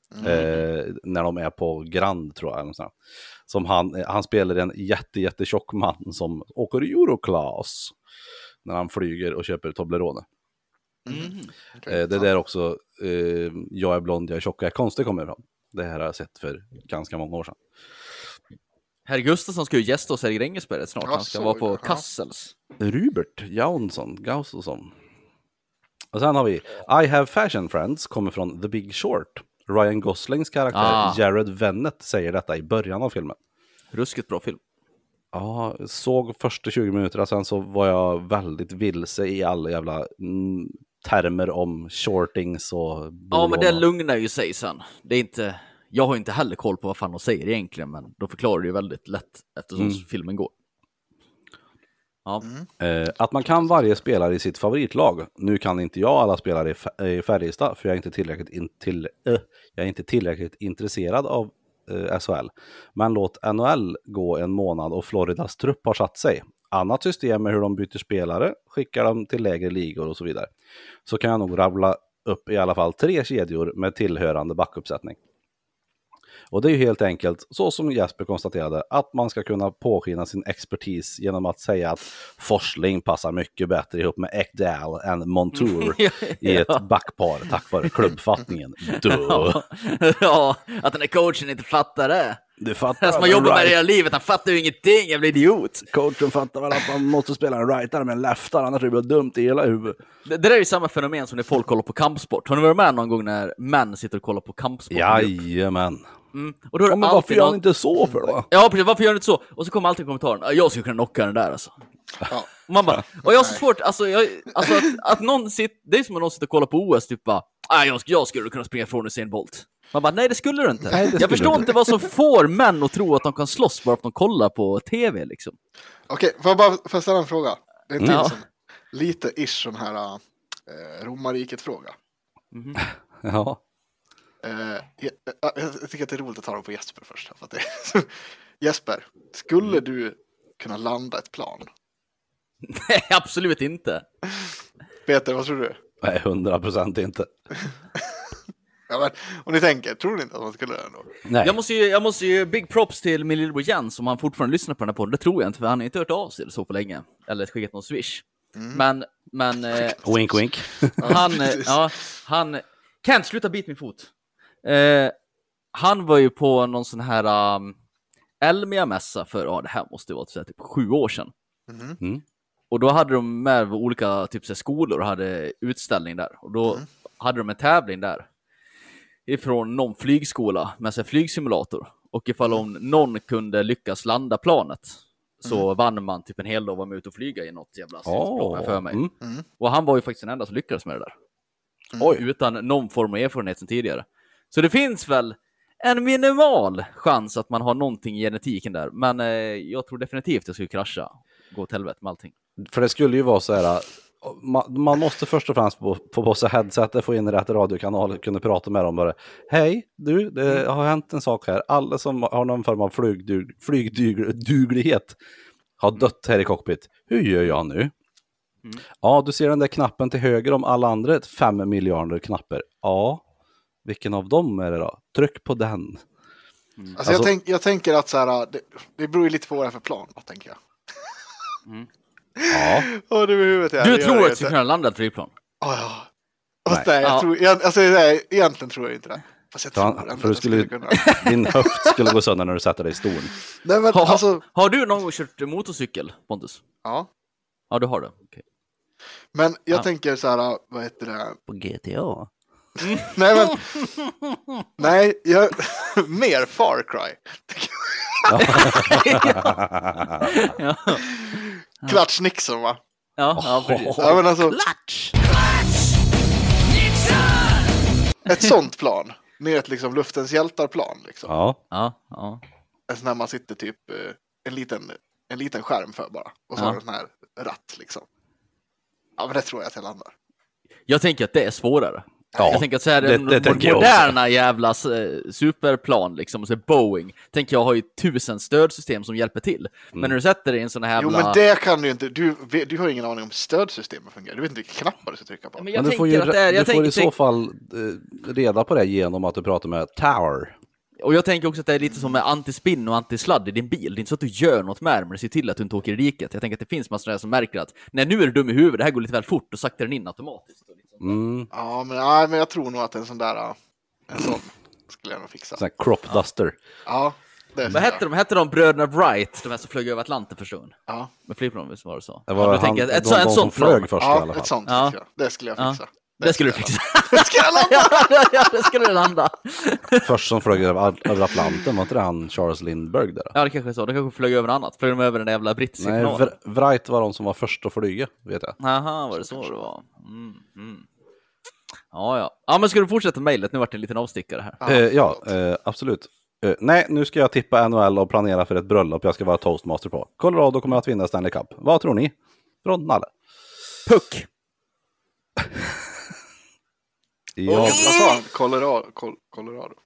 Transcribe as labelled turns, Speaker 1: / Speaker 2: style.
Speaker 1: Eh, när de är på Grand tror jag. eller nåt sånt där. Som han, eh, han spelar en jätte, jätte tjock man som åker Euroclass. När han flyger och köper Toblerone.
Speaker 2: Mm.
Speaker 3: Okej.
Speaker 1: Eh, det där också, eh, jag är blond, jag är tjock, jag är konstig kommer ifrån. Det här har jag sett för ganska många år sedan.
Speaker 2: Herr Gustafsson ska ju gästa oss här i Grängesberget snart.
Speaker 3: Ja,
Speaker 2: Han ska
Speaker 3: så,
Speaker 2: vara på
Speaker 3: ja.
Speaker 2: Kassels.
Speaker 1: Rubert Jansson Gaustosson. Och sen har vi I have fashion friends, kommer från The Big Short. Ryan Goslings karaktär
Speaker 2: Ah.
Speaker 1: Jared Vennett säger detta i början av filmen.
Speaker 2: Ruskigt bra film.
Speaker 1: Ja, såg första 20 minuterna, sen så var jag väldigt vilse i alla jävla mm, termer om shortings och...
Speaker 2: Ja, men det
Speaker 1: bolån och-
Speaker 2: lugnar ju sig sen. Det är inte... Jag har inte heller koll på vad fan de säger egentligen, men de förklarar det ju väldigt lätt eftersom
Speaker 1: Mm.
Speaker 2: filmen går. Ja,
Speaker 3: Mm.
Speaker 1: Eh, att man kan varje spelare i sitt favoritlag. Nu kan inte jag alla spelare i eh, Fä- i Färjestad, för jag är inte tillräckligt, in, till, eh, jag är inte tillräckligt intresserad av eh, SHL. Men låt NHL gå en månad och Floridas trupp har satt sig. Annat system är hur de byter spelare, skickar dem till lägre ligor och så vidare. Så kan jag nog rabbla upp i alla fall tre kedjor med tillhörande backuppsättning. Och det är ju helt enkelt så som Jesper konstaterade, att man ska kunna påskina sin expertis genom att säga att Forsling passar mycket bättre ihop med Ekdal än Montour i ett backpar tack vare klubbfattningen. Du,
Speaker 2: ja, att den här coachen inte fattar det.
Speaker 1: du fattar
Speaker 2: Den som har jobbat med det hela livet, han fattar ju ingenting, jävla idiot.
Speaker 1: Coachen fattar väl att man måste spela en rightare med en leftare, annars blir det dumt i hela huvudet.
Speaker 2: Det, det där är ju samma fenomen som när folk kollar på kampsport. Har ni varit med någon gång när män sitter och kollar på kampsport?
Speaker 1: Jajamän.
Speaker 2: Mm. Och då är det
Speaker 1: Ja, men varför
Speaker 2: alltid
Speaker 1: gör
Speaker 2: någon-
Speaker 1: han inte så för då?
Speaker 2: Ja, precis. Varför gör du inte så? Och så kommer alltid kommentaren. "Ja, Jag skulle kunna knocka den där alltså.
Speaker 3: Ja.
Speaker 2: Och man bara, och jag har så svårt, alltså, jag, alltså att, att någon sitter, det är som om någon sitter och kollar på OS, typ bara, "Nej, jag, sk- jag skulle kunna springa från Usain Bolt. Man bara, nej det skulle du inte.
Speaker 1: Nej, det skulle
Speaker 2: jag förstår
Speaker 1: du
Speaker 2: inte vad som får män att tro att de kan slåss bara för att de kollar på TV liksom.
Speaker 3: Okej, får jag bara får jag ställa en fråga? Det är en till
Speaker 2: Ja.
Speaker 3: sån, lite ish sån här eh, romarriket-fråga.
Speaker 1: Ja.
Speaker 3: Eh, jag, jag, jag tycker att det är roligt att ta dem på Jesper först. här, För att det, Jesper, skulle du kunna landa ett plan?
Speaker 2: Nej, absolut inte.
Speaker 3: Peter, vad tror du?
Speaker 1: Nej, hundra procent inte.
Speaker 3: Ja, men, om ni tänker, tror ni inte att man skulle det ändå?
Speaker 1: Nej.
Speaker 2: Jag måste ju, jag måste ju big props till min lillebror Jens om han fortfarande lyssnar på den här podden. Det tror jag inte, för han har inte hört av sig så på länge. Eller skickat någon swish. Men, men... Eh,
Speaker 1: Wink, wink.
Speaker 2: Han, eh,
Speaker 3: precis.
Speaker 2: ja, han, Kent, sluta bit min fot. Eh, han var ju på någon sån här um, Elmia-mässa för, ja det här måste ju vara så här, typ sju år sedan.
Speaker 3: Mhm.
Speaker 1: Mm.
Speaker 2: Och då hade de med olika typ, så här, skolor och hade utställning där. Och då hade de en tävling där. Ifrån någon flygskola med så här, flygsimulator. Och ifall om någon kunde lyckas landa planet så vann man typ en hel dag och var med ute och flyga i något jävla stridsplan har jag för mig.
Speaker 1: Mm.
Speaker 2: Och han var ju faktiskt den enda som lyckades med det där.
Speaker 1: Oj.
Speaker 2: Utan någon form av erfarenhet sedan tidigare. Så det finns väl en minimal chans att man har någonting i genetiken där. Men eh, jag tror definitivt att jag skulle krascha. Gå åt helvete med allting.
Speaker 1: För det skulle ju vara så här, man, man måste först och främst få få på sig headsetet, få in rätt radiokanal och kunna prata med dem bara. Hej, du, det har hänt en sak här. Alla som har någon form av flygdug, flygduglighet har dött här i cockpit. Hur gör jag nu? Ja, du ser den där knappen till höger om alla andra, ett fem miljarder knappar. Ja, vilken av dem är det då? Tryck på den.
Speaker 3: Alltså, jag,
Speaker 1: Alltså-
Speaker 3: tänk, jag tänker att så här, äh, det, det beror ju lite på vad det är för plan, vad tänker jag.
Speaker 1: Ja,
Speaker 3: Åh, du med huvudet här,
Speaker 2: du
Speaker 3: det gör
Speaker 2: tror
Speaker 3: jag
Speaker 2: att du
Speaker 3: inte.
Speaker 2: skulle kunna landa ett flygplan?
Speaker 3: Ja, ja.
Speaker 1: Nej.
Speaker 3: Fast nej, jag
Speaker 2: Ja.
Speaker 3: tror, jag, alltså, nej, egentligen tror jag inte det. Fast jag
Speaker 1: För
Speaker 3: tror
Speaker 1: han-
Speaker 3: ändå att
Speaker 1: för du
Speaker 3: jag
Speaker 1: skulle-
Speaker 3: kunna.
Speaker 1: din höft skulle gå sönder när du sätter dig i stolen.
Speaker 3: Nej, men
Speaker 2: Har,
Speaker 3: alltså,
Speaker 2: har du någon gång kört motorcykel, Pontus?
Speaker 3: ja.
Speaker 2: Ja, du har det. Okej.
Speaker 3: Men jag
Speaker 2: Ja.
Speaker 3: tänker så här, äh, vad heter det?
Speaker 1: På GTA?
Speaker 3: Nej, men... nej, jag... mer Far Cry.
Speaker 2: Ja,
Speaker 3: Klatsch Nixon, va?
Speaker 2: ja, ja, precis.
Speaker 3: Ja, men alltså, ett sånt plan. Med ett liksom luftens hjältar-plan. Liksom.
Speaker 1: Ja.
Speaker 2: Ja, ja.
Speaker 3: En sån här man sitter typ eh, en liten, en liten skärm för bara. Och så
Speaker 2: Ja.
Speaker 3: har du en sån här ratt liksom. Ja, men det tror jag att jag landar.
Speaker 2: Jag tänker att det är svårare.
Speaker 1: Ja,
Speaker 2: jag tänker att så här,
Speaker 1: det-
Speaker 2: de
Speaker 1: det tänker jag
Speaker 2: moderna jävla eh, superplan, liksom, så här Boeing, tänker jag har ju tusen stödsystem som hjälper till.
Speaker 1: Mm.
Speaker 2: Men när du sätter dig i en sån här
Speaker 3: Jo,
Speaker 2: jävla...
Speaker 3: men det kan du ju inte. Du, vet- du har ju ingen aning om stödsystemet fungerar. Du vet inte vilka knappar du ska trycka på.
Speaker 2: Ja, men
Speaker 1: Men
Speaker 2: jag
Speaker 1: du
Speaker 2: tänker
Speaker 1: får, ju,
Speaker 2: att det är...
Speaker 1: du
Speaker 2: Jag
Speaker 1: får
Speaker 2: tänker,
Speaker 1: i så fall eh, reda på det genom att du pratar med Tower.
Speaker 2: Och jag tänker också att det är lite som med antispinn och antisladd i din bil. Det är inte så att du gör något med det, men se till att du inte åker i diket. Jag tänker att det finns massor där som märker att nej, nu är du dum i huvudet, det här går lite väl fort, och saktar den in automatiskt. Och liksom.
Speaker 1: Mm,
Speaker 3: Ja, men, nej, men jag tror nog att en sån där, ja, en sån skulle jag nog fixa.
Speaker 1: sån här crop duster.
Speaker 3: Ja, det
Speaker 2: Vad hette de? Hette de bröderna Wright, de här som flög över Atlanten förstår hon?
Speaker 3: Ja,
Speaker 2: Med flygplan, visst var det så?
Speaker 1: Det var
Speaker 2: Ja, då
Speaker 1: han,
Speaker 2: tänker jag att
Speaker 1: de,
Speaker 2: ett, så,
Speaker 1: de
Speaker 2: ett
Speaker 1: som
Speaker 2: sånt
Speaker 1: flög
Speaker 2: plan.
Speaker 1: först i alla
Speaker 3: ja
Speaker 1: fall.
Speaker 3: ett sånt
Speaker 2: Ja.
Speaker 3: skulle jag. Det skulle jag
Speaker 2: Ja.
Speaker 3: fixa.
Speaker 2: Det skulle du fixa.
Speaker 3: Det skulle jag landa!
Speaker 2: ja, ja, det skulle du landa.
Speaker 1: Först som flög över, över Atlanten, var inte det han Charles Lindbergh där?
Speaker 2: Ja, det kanske är så. De kanske flög över något annat. Flög de över den där jävla brittiska
Speaker 1: Nej,
Speaker 2: kanalen?
Speaker 1: Vr- Wright var de som var först att flyga, vet jag.
Speaker 2: Aha, var det så det var? Mm, mm. Ja, ja. Ja, men ska du fortsätta mejlet? Nu vart det en liten avstickare här.
Speaker 3: Ja,
Speaker 1: Ja, eh, ja
Speaker 3: förlåt.
Speaker 1: eh, absolut. Eh, nej, nu ska jag tippa NHL och planera för ett bröllop jag ska vara toastmaster på. Colorado kommer att vinna Stanley Cup. Vad tror ni? Från Nalle.
Speaker 2: Puck!
Speaker 3: Och
Speaker 1: Jag,
Speaker 3: Vad sa han? Colorado? Col- Colorado.